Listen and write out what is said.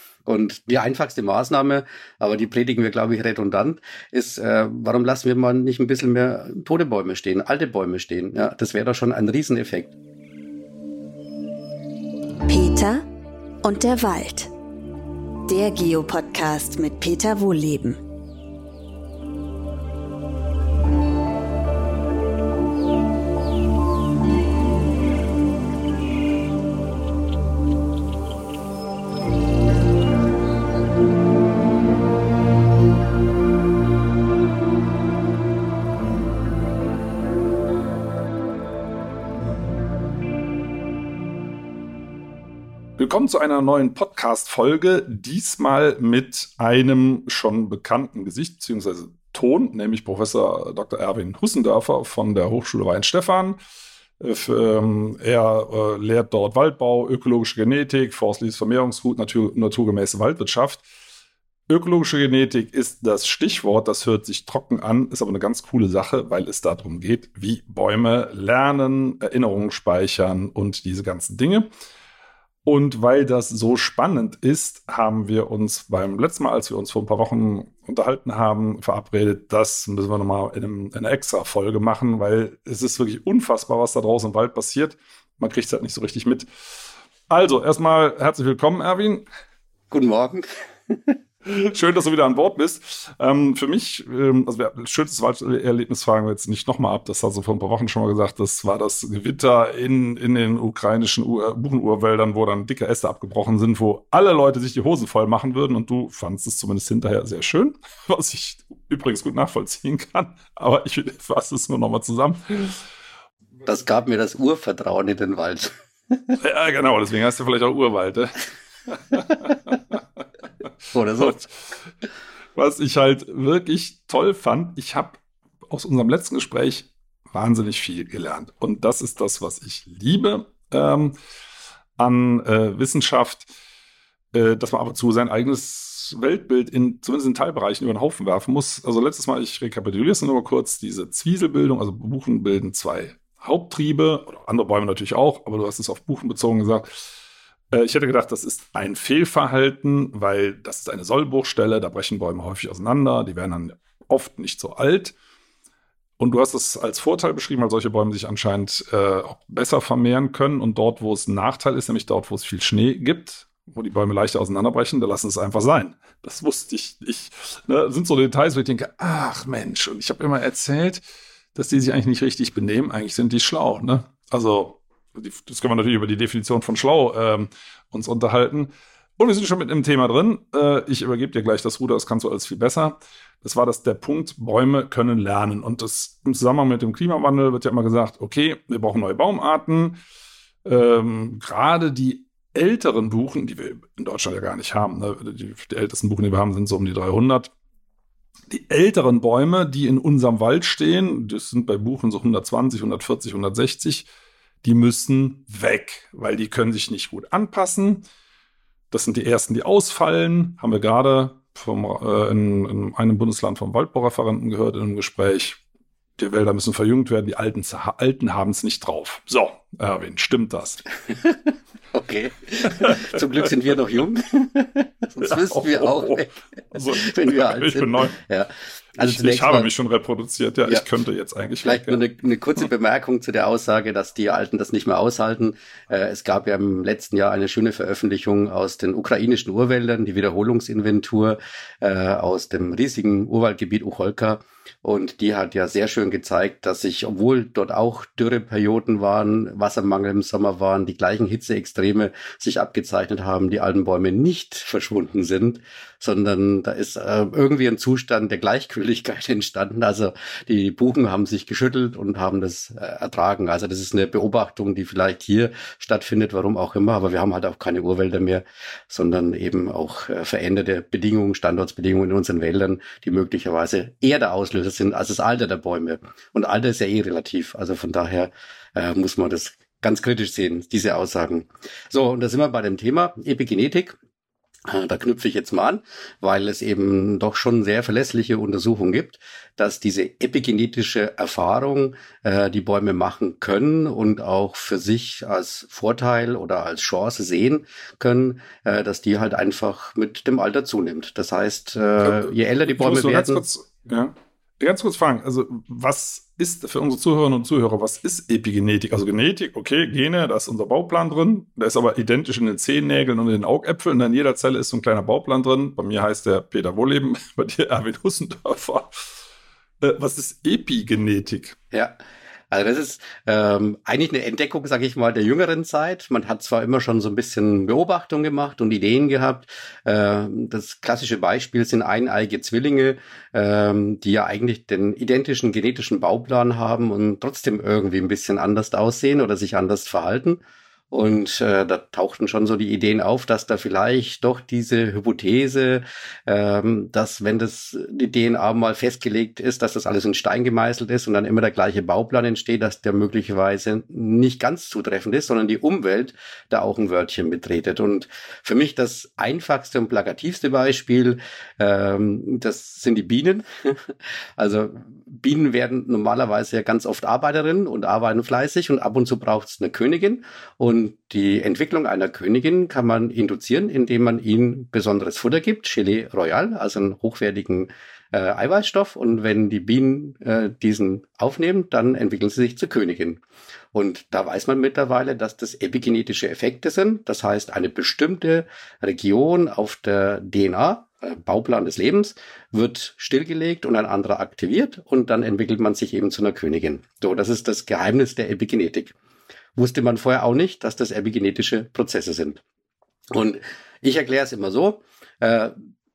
Und die einfachste Maßnahme, aber die predigen wir, glaube ich, redundant, ist, äh, warum lassen wir mal nicht ein bisschen mehr tote Bäume stehen, alte Bäume stehen? Ja, das wäre doch schon ein Rieseneffekt. Peter und der Wald. Der Geopodcast mit Peter Wohlleben. Willkommen zu einer neuen Podcast-Folge, diesmal mit einem schon bekannten Gesicht bzw. Ton, nämlich Professor Dr. Erwin Hussendörfer von der Hochschule Weinstefan. Äh, ähm, er äh, lehrt dort Waldbau, ökologische Genetik, forstliches Vermehrungsgut, Natur, naturgemäße Waldwirtschaft. Ökologische Genetik ist das Stichwort, das hört sich trocken an, ist aber eine ganz coole Sache, weil es darum geht, wie Bäume lernen, Erinnerungen speichern und diese ganzen Dinge. Und weil das so spannend ist, haben wir uns beim letzten Mal, als wir uns vor ein paar Wochen unterhalten haben, verabredet, das müssen wir nochmal in, in einer extra Folge machen, weil es ist wirklich unfassbar, was da draußen im Wald passiert. Man kriegt es halt nicht so richtig mit. Also, erstmal herzlich willkommen, Erwin. Guten Morgen. Schön, dass du wieder an Bord bist. Ähm, für mich, ähm, also schönstes Walderlebnis fragen wir jetzt nicht nochmal ab. Das hast du vor ein paar Wochen schon mal gesagt. Das war das Gewitter in, in den ukrainischen Ur Buchenurwäldern, wo dann dicke Äste abgebrochen sind, wo alle Leute sich die Hosen voll machen würden. Und du fandest es zumindest hinterher sehr schön, was ich übrigens gut nachvollziehen kann. Aber ich fasse es nur nochmal zusammen. Das gab mir das Urvertrauen in den Wald. ja, genau. Deswegen heißt er vielleicht auch Urwald. Oder so. Und was ich halt wirklich toll fand, ich habe aus unserem letzten Gespräch wahnsinnig viel gelernt. Und das ist das, was ich liebe ähm, an äh, Wissenschaft, äh, dass man ab und zu sein eigenes Weltbild in zumindest in Teilbereichen über den Haufen werfen muss. Also letztes Mal, ich rekapituliere es nur mal kurz, diese Zwieselbildung, also Buchen bilden zwei Haupttriebe, oder andere Bäume natürlich auch, aber du hast es auf Buchen bezogen gesagt. Äh, ich hätte gedacht, das ist ein Fehlverhalten, weil das ist eine Sollbruchstelle, da brechen Bäume häufig auseinander, die werden dann oft nicht so alt. Und du hast es als Vorteil beschrieben, weil solche Bäume sich anscheinend äh, auch besser vermehren können. Und dort, wo es ein Nachteil ist, nämlich dort, wo es viel Schnee gibt, wo die Bäume leichter auseinanderbrechen, da lassen es einfach sein. Das wusste ich nicht. Ne? Das sind so Details, wo ich denke, ach Mensch, und ich habe immer erzählt, dass die sich eigentlich nicht richtig benehmen. Eigentlich sind die schlau. Ne? Also das können wir natürlich über die Definition von schlau ähm, uns unterhalten. Und wir sind schon mit einem Thema drin. Äh, ich übergebe dir gleich das Ruder, das kannst du alles viel besser. Das war das der Punkt, Bäume können lernen. Und das im Zusammenhang mit dem Klimawandel wird ja immer gesagt, okay, wir brauchen neue Baumarten. Ähm, Gerade die älteren Buchen, die wir in Deutschland ja gar nicht haben, ne? die, die ältesten Buchen, die wir haben, sind so um die 300 die älteren Bäume, die in unserem Wald stehen, das sind bei Buchen so 120, 140, 160, die müssen weg, weil die können sich nicht gut anpassen. Das sind die ersten, die ausfallen. Haben wir gerade vom, äh, in, in, einem Bundesland vom Waldbaureferenten gehört in einem Gespräch. Die Wälder müssen verjüngt werden, die Alten, Alten haben es nicht drauf. So, Erwin, stimmt das? okay. Zum Glück sind wir noch jung. Sonst müssten wir auch weg, also, wenn wir alt sind. Ja. Also ich, ich habe mal, mich schon reproduziert, ja, ja, ich könnte jetzt eigentlich. Vielleicht weg, nur eine, eine, kurze Bemerkung zu der Aussage, dass die Alten das nicht mehr aushalten. Äh, es gab ja im letzten Jahr eine schöne Veröffentlichung aus den ukrainischen Urwäldern, die Wiederholungsinventur äh, aus dem riesigen Urwaldgebiet Ucholka. Und die hat ja sehr schön gezeigt, dass sich, obwohl dort auch Dürreperioden waren, Wassermangel im Sommer waren, die gleichen Hitzeextreme sich abgezeichnet haben, die alten Bäume nicht verschwunden sind, sondern da ist äh, irgendwie ein Zustand der Gleichgültigkeit entstanden. Also die Buchen haben sich geschüttelt und haben das äh, ertragen. Also das ist eine Beobachtung, die vielleicht hier stattfindet, warum auch immer, aber wir haben halt auch keine Urwälder mehr, sondern eben auch äh, veränderte Bedingungen, Standortsbedingungen in unseren Wäldern, die möglicherweise eher der Auslöser sind als das Alter der Bäume. Und Alter ist ja eh relativ. Also von daher äh, muss man das ganz kritisch sehen, diese Aussagen. So, und da sind wir bei dem Thema Epigenetik. Äh, da knüpfe ich jetzt mal an, weil es eben doch schon sehr verlässliche Untersuchungen gibt, dass diese epigenetische Erfahrung äh, die Bäume machen können und auch für sich als Vorteil oder als Chance sehen können, äh, dass die halt einfach mit dem Alter zunimmt. Das heißt, äh, je älter die Bäume werden. Kurz, ja ganz kurz fragen, also was ist für unsere Zuhörerinnen und Zuhörer, was ist Epigenetik? Also Genetik, okay, Gene, da ist unser Bauplan drin, der ist aber identisch in den Zehennägeln und in den Augäpfeln. In jeder Zelle ist so ein kleiner Bauplan drin. Bei mir heißt der Peter Wohleben, bei dir Erwin Hussendorfer. Äh, was ist Epigenetik? Ja, also das ist ähm, eigentlich eine Entdeckung, sage ich mal, der jüngeren Zeit. Man hat zwar immer schon so ein bisschen Beobachtung gemacht und Ideen gehabt. Äh, das klassische Beispiel sind eineige Zwillinge, ähm, die ja eigentlich den identischen genetischen Bauplan haben und trotzdem irgendwie ein bisschen anders aussehen oder sich anders verhalten. Und äh, da tauchten schon so die Ideen auf, dass da vielleicht doch diese Hypothese, ähm, dass wenn das die DNA mal festgelegt ist, dass das alles in Stein gemeißelt ist und dann immer der gleiche Bauplan entsteht, dass der möglicherweise nicht ganz zutreffend ist, sondern die Umwelt da auch ein Wörtchen mitredet. Und für mich das einfachste und plakativste Beispiel, ähm, das sind die Bienen. also Bienen werden normalerweise ja ganz oft Arbeiterinnen und arbeiten fleißig und ab und zu braucht es eine Königin. Und und die Entwicklung einer Königin kann man induzieren, indem man ihnen besonderes Futter gibt, Chili Royal, also einen hochwertigen äh, Eiweißstoff. Und wenn die Bienen äh, diesen aufnehmen, dann entwickeln sie sich zur Königin. Und da weiß man mittlerweile, dass das epigenetische Effekte sind. Das heißt, eine bestimmte Region auf der DNA, äh, Bauplan des Lebens, wird stillgelegt und ein anderer aktiviert und dann entwickelt man sich eben zu einer Königin. So, das ist das Geheimnis der Epigenetik wusste man vorher auch nicht, dass das epigenetische Prozesse sind. Und ich erkläre es immer so, äh,